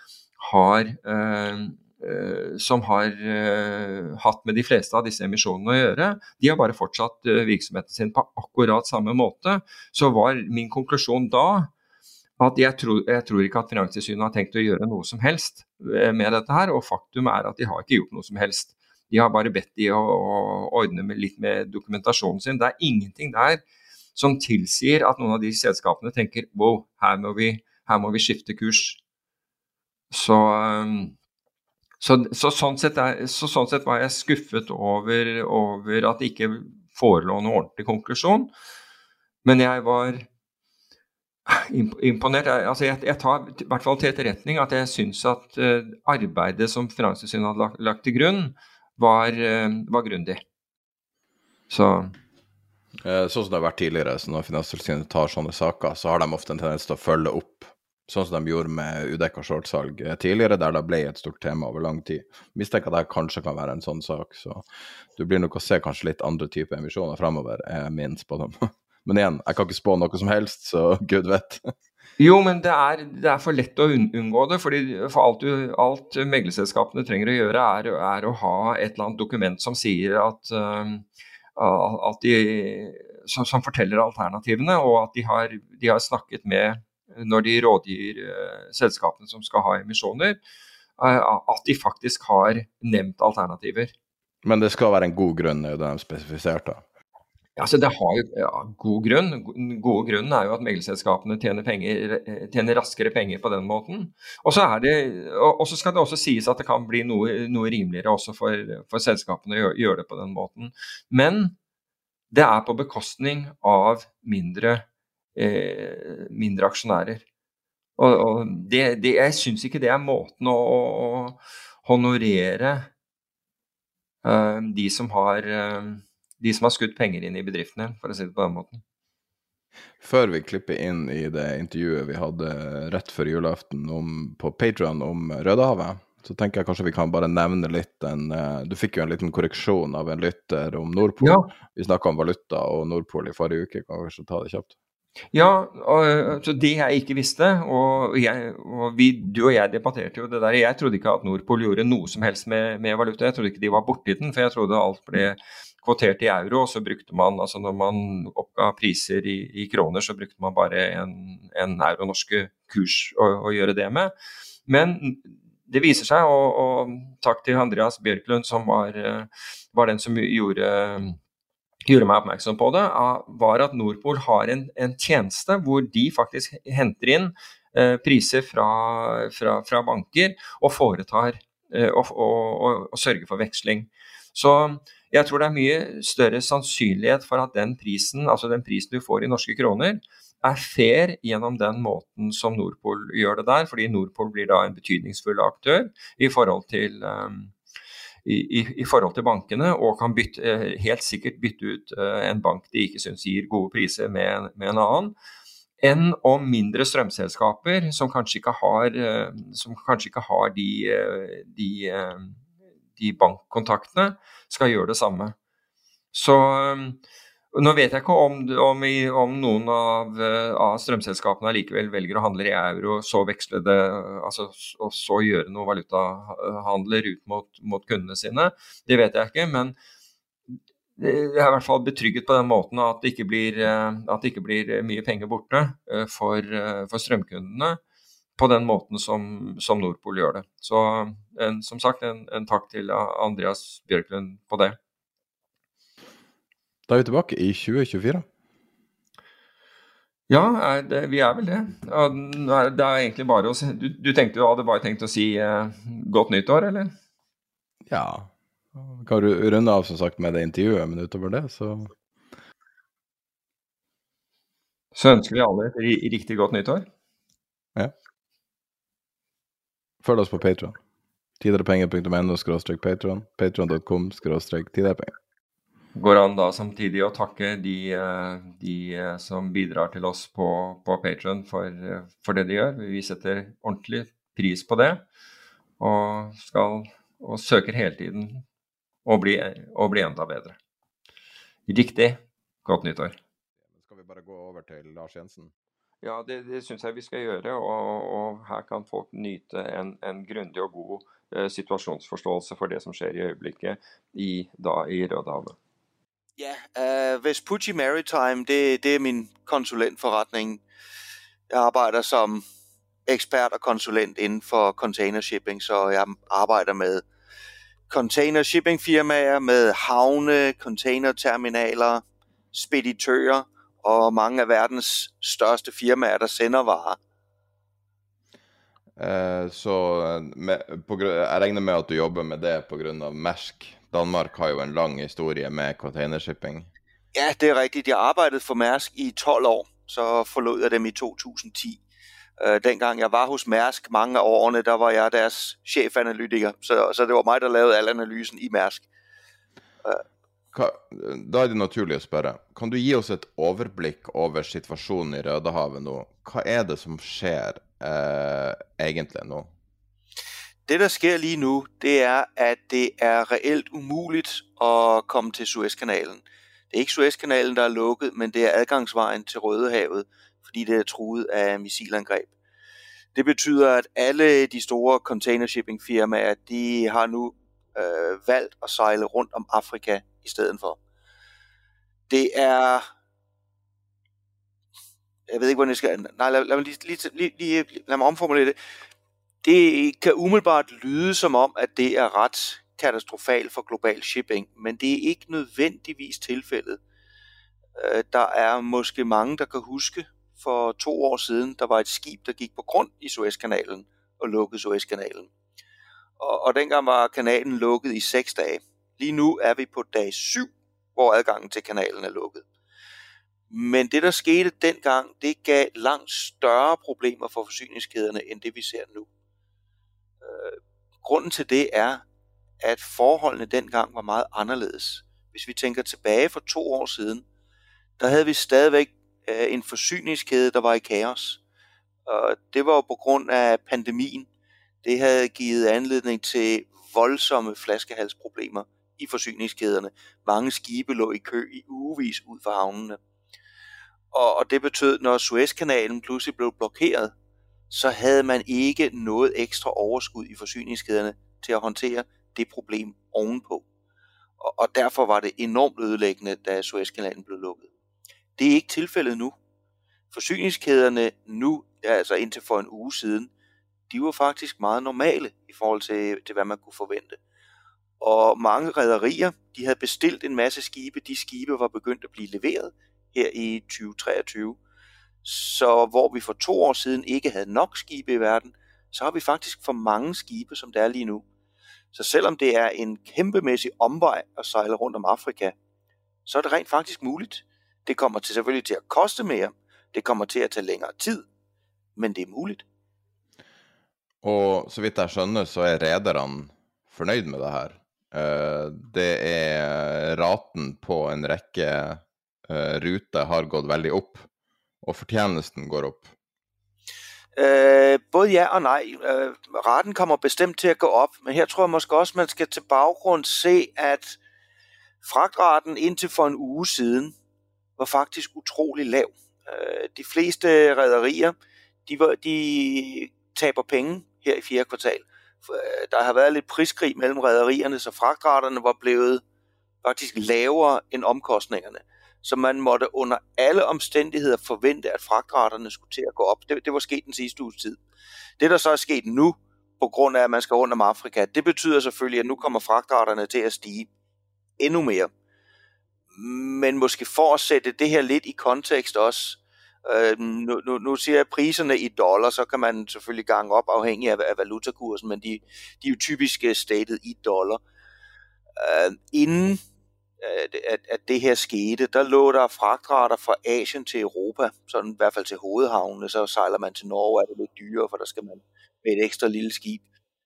har eh, som har uh, hatt med de fleste av disse emisjonene å gjøre, de har bare fortsatt uh, virksomheten sin på akkurat samme måte. Så var min konklusjon da at jeg tror, jeg tror ikke at Finanstilsynet har tenkt å gjøre noe som helst med dette her, og faktum er at de har ikke gjort noe som helst. De har bare bedt de å, å ordne med litt med dokumentasjonen sin. Det er ingenting der som tilsier at noen av de selskapene tenker wow, her må vi, her må vi skifte kurs. Så um, så, så, sånn er, så, sånn sett var jeg skuffet over, over at det ikke forelå noen ordentlig konklusjon. Men jeg var imponert. Altså jeg, jeg, tar i hvert fall til etterretning at jeg syns at uh, arbeidet som Finanstilsynet hadde lagt, lagt, til grunn, var, uh, grundig. Så eh, Sånn som det har vært tidligere, så når Finanstilsynet tar sånne saker, så har de ofte en tendens til å følge opp sånn som de gjorde med udekka shortsalg eh, tidligere, der det ble et stort tema over lang tid. Mistenker at det kanskje kan være en sånn sak, så du blir nok å se kanskje litt andre typer emisjoner fremover, er min spådom. Men igjen, jeg kan ikke spå noe som helst, så gud vet. Jo, men det er, det er for lett å unngå det. fordi For alt, du, alt meglerselskapene trenger å gjøre, er, er, å ha et eller annet dokument som sier at, uh, at de, som, som, forteller alternativene, og at de har, de har snakket med når de rådgir uh, selskapene som skal ha emisjoner, uh, at de faktisk har nevnt alternativer. Men det skal være en god grunn, er det de spesifiserte? Altså det har ja, god grunn. Gode grunnen er jo at meglerselskapene tjener, tjener, raskere penger på den måten. Og så, det, og, så skal det også sies at det kan bli noe, noe rimeligere også for, for selskapene å gjøre, gjøre det på den måten. Men det er på bekostning av mindre eh, mindre aksjonærer. Og, og det, det, jeg syns ikke det er måten å, å honorere uh, de, som har, uh, de som har skutt penger inn i bedriftene, for å si det på den måten. Før vi klipper inn i det intervjuet vi hadde rett før julaften om, på Patron om Rødehavet, så tenker jeg kanskje vi kan bare nevne litt en uh, Du fikk jo en liten korreksjon av en lytter om Nordpol. Ja. Vi snakka om valuta og Nordpol i forrige uke, kan vi kanskje ta det kjapt? Ja, og, så det jeg ikke visste, og, jeg, og vi, du og jeg debatterte jo det der Jeg trodde ikke at Nordpol gjorde noe som helst med, med valuta. Jeg trodde ikke de var borti den, for jeg trodde alt ble kvotert i euro. og så brukte man, altså Når man oppga priser i, i kroner, så brukte man bare en, en euro-norske kurs å, å, gjøre det med. Men det viser seg, og, og takk til Andreas Bjørklund, som var, var den som gjorde gjorde meg oppmerksom på det, var at Nordpol har en, en tjeneste hvor de faktisk henter inn eh, priser fra, fra, fra, banker og foretar eh, og, og, og, sørger for veksling. Så jeg tror det er mye større sannsynlighet for at den prisen, altså den prisen du får i norske kroner, er fair gjennom den måten som Nordpol gjør det der, fordi Nordpol blir da en betydningsfull aktør i forhold til um, i, i, forhold til bankene, og kan bytte, eh, helt sikkert bytte ut eh, en bank de ikke syns gir gode priser, med, med, en annen. Enn om mindre strømselskaper som kanskje ikke har, eh, kanskje ikke har de, de, de bankkontaktene, skal gjøre det samme. Så nå vet jeg ikke om, om, om noen av, eh, av, strømselskapene likevel velger å handle i euro, så veksle det, altså, og så gjøre noen valutahandler ut mot, mot, kundene sine. Det vet jeg ikke, men jeg er i hvert fall betrygget på den måten at det ikke blir, eh, det ikke blir mye penger borte eh, for, for, strømkundene på den måten som, som Nordpol gjør det. Så en, som sagt, en, en takk til Andreas Bjørklund på det. Da er vi tilbake i 2024. Ja, er det, vi er vel det. Det er egentlig bare å si Du, du tenkte, du hadde bare tenkt å si eh, godt nyttår, eller? Ja. Vi kan runde av som sagt med det intervjuet, men utover det, så Så ønsker vi alle et riktig godt nyttår. Ja. Følg oss på Patron. Tiderepenger.no patron. Patron.com tiderepenger. Går an da samtidig å takke de, eh, de eh, som bidrar til oss på, på Patron for, eh, for, det de gjør. Vi setter ordentlig pris på det, og, skal, og søker hele tiden å bli, å bli enda bedre. Riktig. Godt nyttår. Skal vi bare gå over til Lars Jensen? Ja, det, det syns jeg vi skal gjøre. Og, og her kan folk nyte en, en grundig og god eh, situasjonsforståelse for det som skjer i øyeblikket i, da, i Rødehavet. Ja, uh, Vespucci Maritime, det, det er min konsulentforretning. Jeg arbejder som ekspert og konsulent inden for containershipping, så jeg arbejder med containershippingfirmaer, med havne, containerterminaler, speditører og mange af verdens største firmaer, der sender varer. Eh, så med, på, jeg regner med at du jobber med det pga. Mersk. Danmark har jo en lang historie med containershipping. Ja, det er rigtigt. Jeg arbejdede for Mærsk i 12 år, så forlod jeg dem i 2010. Øh, dengang jeg var hos Mærsk mange af årene, der var jeg deres chefanalytiker, så, så det var mig, der lavede al analysen i Mærsk. Da er det naturlig å spørre, kan du gi oss et overblikk over situasjonen i Rødehavet nå? Hva er det som skjer eh, egentlig nå? Det, der sker lige nu, det er, at det er reelt umuligt at komme til Suezkanalen. Det er ikke Suezkanalen, der er lukket, men det er adgangsvejen til Rødehavet, fordi det er truet af missilangreb. Det betyder, at alle de store containershipping firmaer, de har nu øh, valgt at sejle rundt om Afrika i stedet for. Det er... Jeg ved ikke, hvordan jeg skal... Nej, lad, lad, mig, lige, lige, lige, lad mig omformulere det. Det kan umiddelbart lyde som om, at det er ret katastrofalt for global shipping, men det er ikke nødvendigvis tilfældet. Øh, der er måske mange, der kan huske for to år siden, der var et skib, der gik på grund i Suezkanalen og lukkede Suezkanalen. Og, og dengang var kanalen lukket i seks dage. Lige nu er vi på dag 7, hvor adgangen til kanalen er lukket. Men det, der skete dengang, det gav langt større problemer for forsyningskjedene end det vi ser nå. Grunnen grunden til det er, at forholdene dengang var meget anderledes. Hvis vi tænker tilbage for to år siden, der havde vi stadigvæk øh, en forsyningskjede der var i kaos. Det var på grunn av pandemien. Det havde givet anledning til voldsomme flaskehalsproblemer i forsyningskjedene. Mange skibe lå i kø i ugevis ut fra havnene. Og, og det betød, når Suezkanalen pludselig blev blokeret, så havde man ikke noget ekstra overskud i forsyningskæderne til at håndtere det problem ovenpå. Og, og derfor var det enormt ødelæggende, da Suezkanalen blev lukket. Det er ikke tilfældet nu. Forsyningskæderne nu, altså indtil for en uge siden, de var faktisk meget normale i forhold til, til hvad man kunne forvente. Og mange rædderier, de havde bestilt en masse skibe. De skibe var begyndt at blive leveret her i 2023. Så hvor vi for to år siden ikke havde nok skibe i verden, så har vi faktisk for mange skibe, som det er lige nu. Så selvom det er en kæmpemæssig omvej at sejle rundt om Afrika, så er det rent faktisk muligt. Det kommer til selvfølgelig til at koste mere, det kommer til at tage længere tid, men det er muligt. Og så vidt jeg skjønner, så er rederne fornøyd med det her. Eh, det er raten på en rekke eh, ruter har gått veldig opp, og fortjenesten går opp. Uh, både ja og nej. Uh, raten kommer bestemt til at gå op, men her tror jeg måske også, man skal til baggrund se, at fragtraten indtil for en uge siden var faktisk utrolig lav. Uh, de fleste rædderier, de, de taber penge her i fjerde kvartal. Der har været lidt priskrig mellem rædderierne, så fragtraterne var blevet faktisk lavere end omkostningerne. Så man måtte under alle omstændigheder forvente, at fragtraterne skulle til at gå op. Det, det var sket den sidste uges tid. Det, der så er sket nu, på grund af, at man skal rundt om Afrika, det betyder selvfølgelig, at nu kommer fragtraterne til at stige endnu mere. Men måske for at sætte det her lidt i kontekst også, Øh, nu, nu, jeg priserne i dollar, så kan man selvfølgelig gange op afhængig af, af valutakursen, men de, de er jo typisk stated i dollar. Øh, inden at, at, det her skete, der lå der fragtrater fra Asien til Europa, sådan i hvert fald til hovedhavnene, så sejler man til Norge, er det lidt dyrere, for der skal man med et ekstra lille skib.